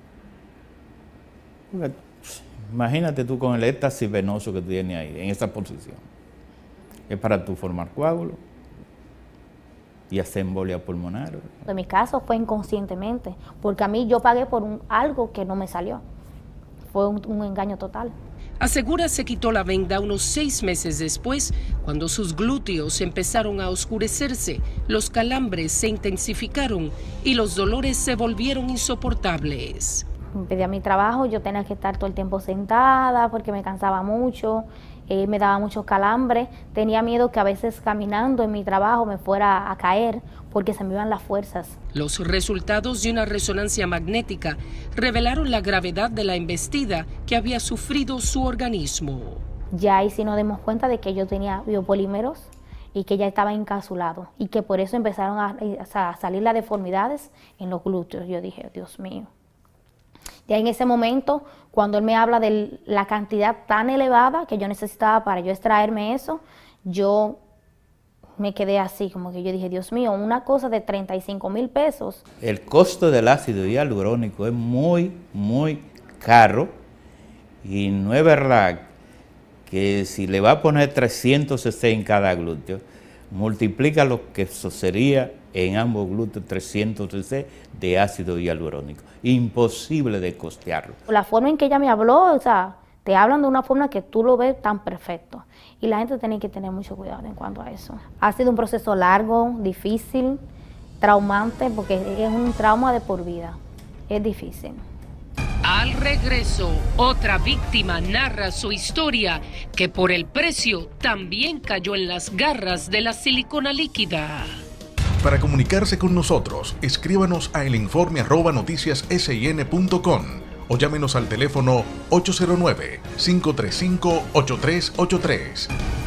Imagínate tú con el éxtasis venoso que tiene ahí, en esa posición. Es para tú formar coágulo. y hasta embolia pulmonar. En mi caso fue inconscientemente, porque a mí yo pagué por un, algo que no me salió. Fue un engaño total. Asegura se quitó la venda unos seis meses después, cuando sus glúteos empezaron a oscurecerse, los calambres se intensificaron y los dolores se volvieron insoportables. Pedía mi trabajo, yo tenía que estar todo el tiempo sentada porque me cansaba mucho, eh, me daba mucho calambre, tenía miedo que a veces caminando en mi trabajo me fuera a caer porque se me iban las fuerzas. Los resultados de una resonancia magnética revelaron la gravedad de la embestida que había sufrido su organismo. Ya ahí sí nos dimos cuenta de que yo tenía biopolímeros y que ya estaba encapsulado y que por eso empezaron a, a salir las deformidades en los glúteos. Yo dije, Dios mío. Ya en ese momento, cuando él me habla de la cantidad tan elevada que yo necesitaba para yo extraerme eso, yo me quedé así, como que yo dije, Dios mío, una cosa de 35 mil pesos. El costo del ácido hialurónico es muy, muy caro y no es verdad que si le va a poner 300 cc en cada glúteo, multiplica lo que eso sería en ambos glúteos 300 cc de ácido hialurónico. Imposible de costearlo. La forma en que ella me habló, o sea, te hablan de una forma que tú lo ves tan perfecto. Y la gente tiene que tener mucho cuidado en cuanto a eso. Ha sido un proceso largo, difícil, traumante, porque es un trauma de por vida. Es difícil. Al regreso, otra víctima narra su historia, que por el precio también cayó en las garras de la silicona líquida. Para comunicarse con nosotros, escríbanos a elinforme@noticiassin.com o llámenos al teléfono 809-535-8383.